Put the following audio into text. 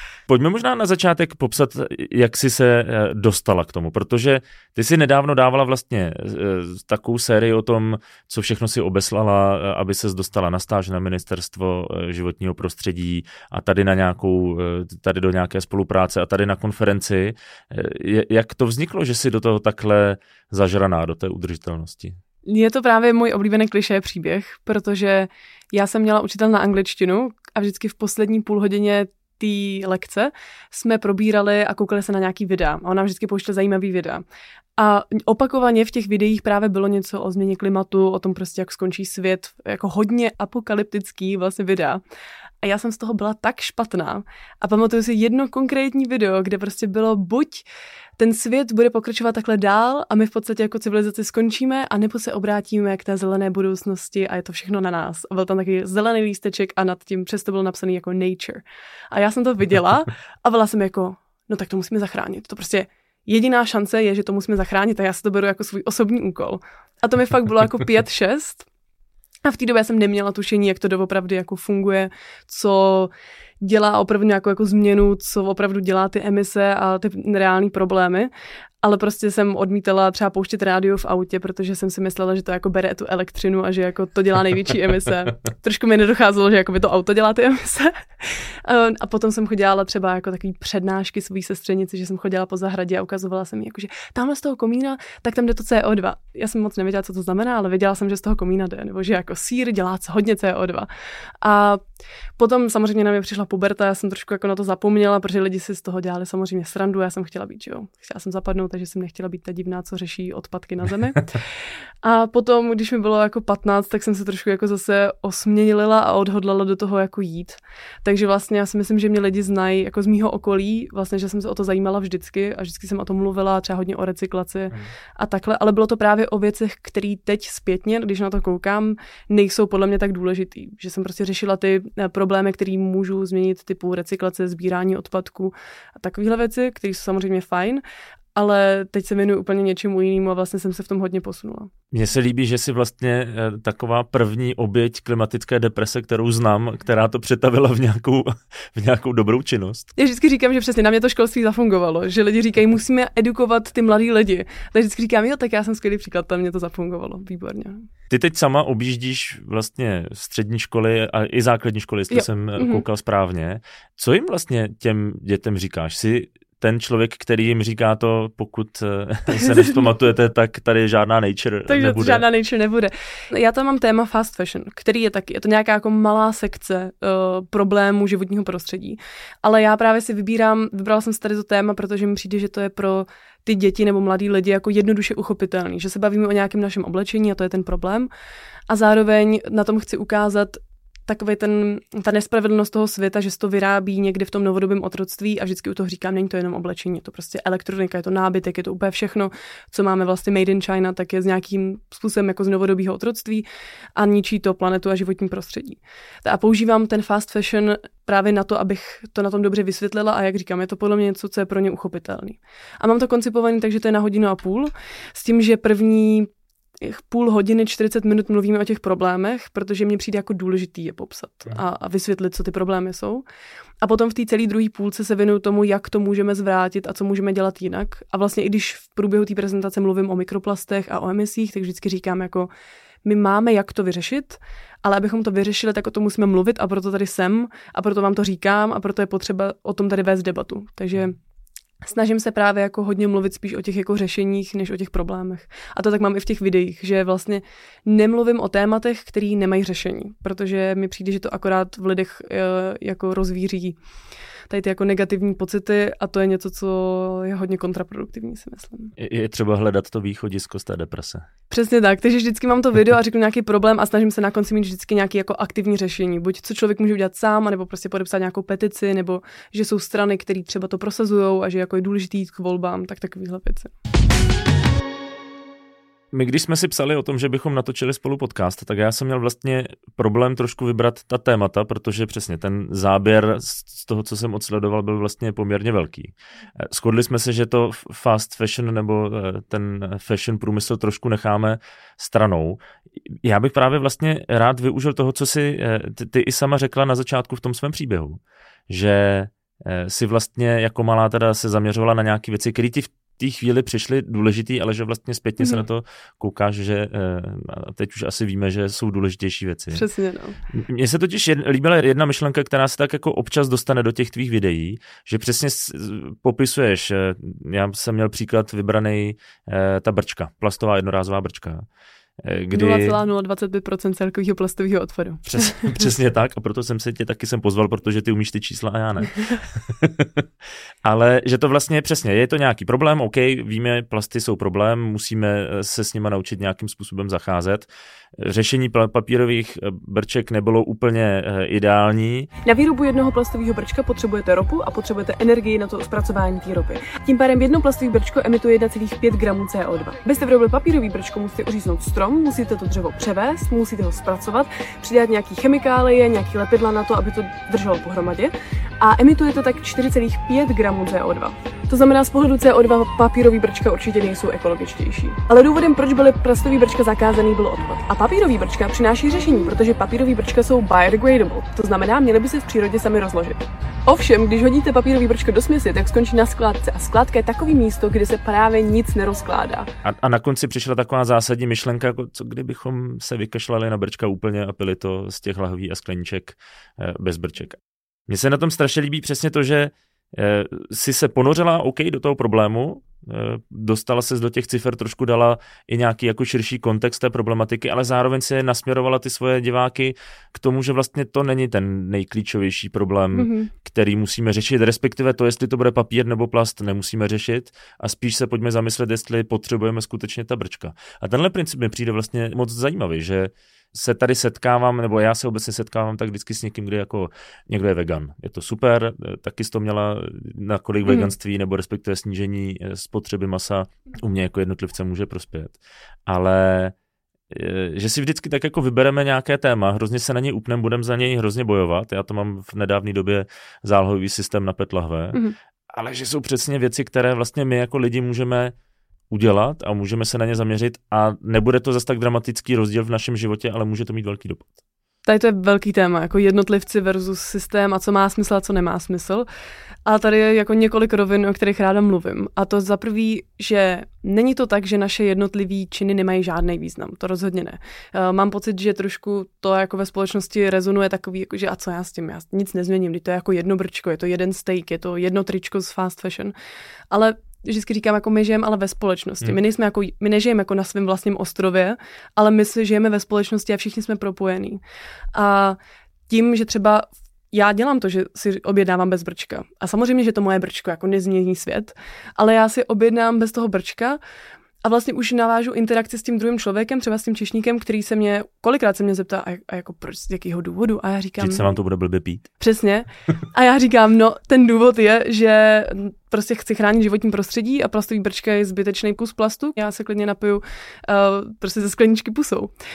Pojďme možná na začátek popsat, jak jsi se eh, dostala k tomu, protože ty si nedávno dávala vlastně eh, takovou sérii o tom, co všechno si obeslala, eh, aby se dostala na stáž na ministerstvo životního prostředí a tady na nějakou, tady do nějaké spolupráce a tady na konferenci. Jak to vzniklo, že jsi do toho takhle zažraná, do té udržitelnosti? Je to právě můj oblíbený klišé příběh, protože já jsem měla učitel na angličtinu a vždycky v poslední půl hodině té lekce jsme probírali a koukali se na nějaký videa. A ona vždycky pouštěla zajímavý videa. A opakovaně v těch videích právě bylo něco o změně klimatu, o tom prostě, jak skončí svět, jako hodně apokalyptický vlastně videa. A já jsem z toho byla tak špatná. A pamatuju si jedno konkrétní video, kde prostě bylo buď ten svět bude pokračovat takhle dál a my v podstatě jako civilizaci skončíme a nebo se obrátíme k té zelené budoucnosti a je to všechno na nás. A byl tam takový zelený lísteček a nad tím přesto bylo napsaný jako nature. A já jsem to viděla a byla jsem jako, no tak to musíme zachránit. To prostě jediná šance je, že to musíme zachránit a já si to beru jako svůj osobní úkol. A to mi fakt bylo jako pět, šest. A v té době jsem neměla tušení, jak to doopravdy jako funguje, co dělá opravdu nějakou jako změnu, co opravdu dělá ty emise a ty reální problémy ale prostě jsem odmítala třeba pouštět rádio v autě, protože jsem si myslela, že to jako bere tu elektřinu a že jako to dělá největší emise. Trošku mi nedocházelo, že jako by to auto dělá ty emise. a potom jsem chodila třeba jako takový přednášky svý sestřenici, že jsem chodila po zahradě a ukazovala jsem jí, jako, že tamhle z toho komína, tak tam jde to CO2. Já jsem moc nevěděla, co to znamená, ale věděla jsem, že z toho komína jde, nebo že jako sír dělá hodně CO2. A Potom samozřejmě na mě přišla puberta, já jsem trošku jako na to zapomněla, protože lidi si z toho dělali samozřejmě srandu, já jsem chtěla být, že jo, chtěla jsem zapadnout, takže jsem nechtěla být ta divná, co řeší odpadky na zemi. A potom, když mi bylo jako 15, tak jsem se trošku jako zase osměnila a odhodlala do toho jako jít. Takže vlastně já si myslím, že mě lidi znají jako z mýho okolí, vlastně, že jsem se o to zajímala vždycky a vždycky jsem o tom mluvila, třeba hodně o recyklaci hmm. a takhle, ale bylo to právě o věcech, které teď zpětně, když na to koukám, nejsou podle mě tak důležitý. Že jsem prostě řešila ty problémy, které můžu změnit, typu recyklace, sbírání odpadků a takovéhle věci, které jsou samozřejmě fajn, ale teď se věnuju úplně něčemu jinému a vlastně jsem se v tom hodně posunula. Mně se líbí, že jsi vlastně eh, taková první oběť klimatické deprese, kterou znám, která to přetavila v nějakou, v nějakou dobrou činnost. Já vždycky říkám, že přesně na mě to školství zafungovalo, že lidi říkají, musíme edukovat ty mladý lidi. Tak vždycky říkám, jo, tak já jsem skvělý příklad, tam mě to zafungovalo, výborně. Ty teď sama objíždíš vlastně střední školy a i základní školy, jestli jo. jsem mm-hmm. koukal správně. Co jim vlastně těm dětem říkáš? Jsi ten člověk, který jim říká to, pokud eh, se nespamatujete, tak tady žádná nature Takže nebude. žádná nature nebude. Já tam mám téma fast fashion, který je taky, je to nějaká jako malá sekce uh, problémů životního prostředí. Ale já právě si vybírám, vybrala jsem si tady to téma, protože mi přijde, že to je pro ty děti nebo mladí lidi jako jednoduše uchopitelný, že se bavíme o nějakém našem oblečení a to je ten problém. A zároveň na tom chci ukázat, takový ten, ta nespravedlnost toho světa, že se to vyrábí někde v tom novodobém otroctví a vždycky u toho říkám, není to jenom oblečení, je to prostě elektronika, je to nábytek, je to úplně všechno, co máme vlastně made in China, tak je s nějakým způsobem jako z novodobého otroctví a ničí to planetu a životní prostředí. A používám ten fast fashion právě na to, abych to na tom dobře vysvětlila a jak říkám, je to podle mě něco, co je pro ně uchopitelný. A mám to koncipovaný, takže to je na hodinu a půl, s tím, že první půl hodiny, 40 minut mluvíme o těch problémech, protože mně přijde jako důležitý je popsat a, a vysvětlit, co ty problémy jsou. A potom v té celé druhé půlce se věnuju tomu, jak to můžeme zvrátit a co můžeme dělat jinak. A vlastně i když v průběhu té prezentace mluvím o mikroplastech a o emisích, tak vždycky říkám jako, my máme jak to vyřešit, ale abychom to vyřešili, tak o tom musíme mluvit a proto tady jsem a proto vám to říkám a proto je potřeba o tom tady vést debatu. Takže snažím se právě jako hodně mluvit spíš o těch jako řešeních, než o těch problémech. A to tak mám i v těch videích, že vlastně nemluvím o tématech, které nemají řešení, protože mi přijde, že to akorát v lidech eh, jako rozvíří tady ty jako negativní pocity a to je něco, co je hodně kontraproduktivní, si myslím. Je, je třeba hledat to východisko z té deprese. Přesně tak, takže vždycky mám to video a řeknu nějaký problém a snažím se na konci mít vždycky nějaký jako aktivní řešení. Buď co člověk může udělat sám, nebo prostě podepsat nějakou petici, nebo že jsou strany, které třeba to prosazují a že jako je důležitý jít k volbám, tak takovýhle věci. My když jsme si psali o tom, že bychom natočili spolu podcast, tak já jsem měl vlastně problém trošku vybrat ta témata, protože přesně ten záběr z toho, co jsem odsledoval, byl vlastně poměrně velký. Eh, shodli jsme se, že to fast fashion nebo eh, ten fashion průmysl trošku necháme stranou. Já bych právě vlastně rád využil toho, co si eh, ty, ty i sama řekla na začátku v tom svém příběhu, že si vlastně jako malá teda se zaměřovala na nějaké věci, které ti v té chvíli přišly důležitý, ale že vlastně zpětně mm-hmm. se na mhm. to koukáš, že eh, a teď už asi víme, že jsou důležitější věci. Přesně, no. Mně se totiž jed, líbila jedna myšlenka, která se tak jako občas dostane do těch tvých videí, že přesně popisuješ, eh, já jsem měl příklad vybraný eh, ta brčka, plastová jednorázová brčka kdy... 0,025% celkového plastového odpadu. Přes, přesně tak a proto jsem se tě taky sem pozval, protože ty umíš ty čísla a já ne. Ale že to vlastně přesně, je to nějaký problém, OK, víme, plasty jsou problém, musíme eh, se s nimi naučit nějakým způsobem zacházet. Řešení papírových eh, brček nebylo úplně ideální. Na výrobu jednoho plastového brčka potřebujete ropu a potřebujete energii na to zpracování té ropy. Tím pádem jedno plastové brčko emituje 1,5 gramů CO2. Byste vyrobili papírový brčko, musíte uříznout strom musíte to dřevo převést, musíte ho zpracovat, přidat nějaký chemikálie, nějaký lepidla na to, aby to drželo pohromadě a emituje to tak 4,5 gramů CO2. To znamená, z pohledu CO2 papírový brčka určitě nejsou ekologičtější. Ale důvodem, proč byly plastový brčka zakázaný, byl odpad. A papírový brčka přináší řešení, protože papírový brčka jsou biodegradable. To znamená, měly by se v přírodě sami rozložit. Ovšem, když hodíte papírový brčko do směsi, tak skončí na skládce a skládka je takový místo, kde se právě nic nerozkládá. A, a na konci přišla taková zásadní myšlenka, jako co kdybychom se vykašlali na brčka úplně a pili to z těch lahví a skleníček eh, bez brček. Mně se na tom strašně líbí přesně to, že si se ponořila, OK, do toho problému, Eh, dostala se do těch cifer, trošku dala i nějaký jako širší kontext té problematiky, ale zároveň se nasměrovala ty svoje diváky k tomu, že vlastně to není ten nejklíčovější problém, mm-hmm. který musíme řešit, respektive to, jestli to bude papír nebo plast, nemusíme řešit a spíš se pojďme zamyslet, jestli potřebujeme skutečně ta brčka. A tenhle princip mi přijde vlastně moc zajímavý, že se tady setkávám, nebo já se obecně setkávám tak vždycky s někým, kdy jako někdo je vegan. Je to super, taky jsi to měla na kolik mm. veganství, nebo respektive snížení eh, spotřeby masa u mě jako jednotlivce může prospět. Ale eh, že si vždycky tak jako vybereme nějaké téma, hrozně se na něj upneme, budeme za něj hrozně bojovat. Já to mám v nedávné době zálohový systém na PET lahve, mm. ale že jsou přesně věci, které vlastně my jako lidi můžeme udělat a můžeme se na ně zaměřit a nebude to zase tak dramatický rozdíl v našem životě, ale může to mít velký dopad. Tady to je velký téma, jako jednotlivci versus systém a co má smysl a co nemá smysl. A tady je jako několik rovin, o kterých ráda mluvím. A to za prvý, že není to tak, že naše jednotlivé činy nemají žádný význam. To rozhodně ne. Eh, mám pocit, že trošku to jako ve společnosti rezonuje takový, jako, že a co já s tím, já nic nezměním, to je jako jedno brčko, je to jeden steak, je to jedno tričko z fast fashion. Ale vždycky říkám, jako my žijeme ale ve společnosti. Hmm. My, nejsme jako, my nežijeme jako na svém vlastním ostrově, ale my si žijeme ve společnosti a všichni jsme propojení. A tím, že třeba já dělám to, že si objednávám bez brčka. A samozřejmě, že to moje brčko jako nezmění svět, ale já si objednám bez toho brčka a vlastně už navážu interakci s tím druhým člověkem, třeba s tím češníkem, který se mě, kolikrát se mě zeptá, a, a jako proč, z jakého důvodu? A já říkám... Vždyť se vám to bude blbě pít. Přesně. A já říkám, no, ten důvod je, že prostě chci chránit životní prostředí a plastový brčka je zbytečný kus plastu. Já se klidně napiju uh, prostě ze skleničky pusou.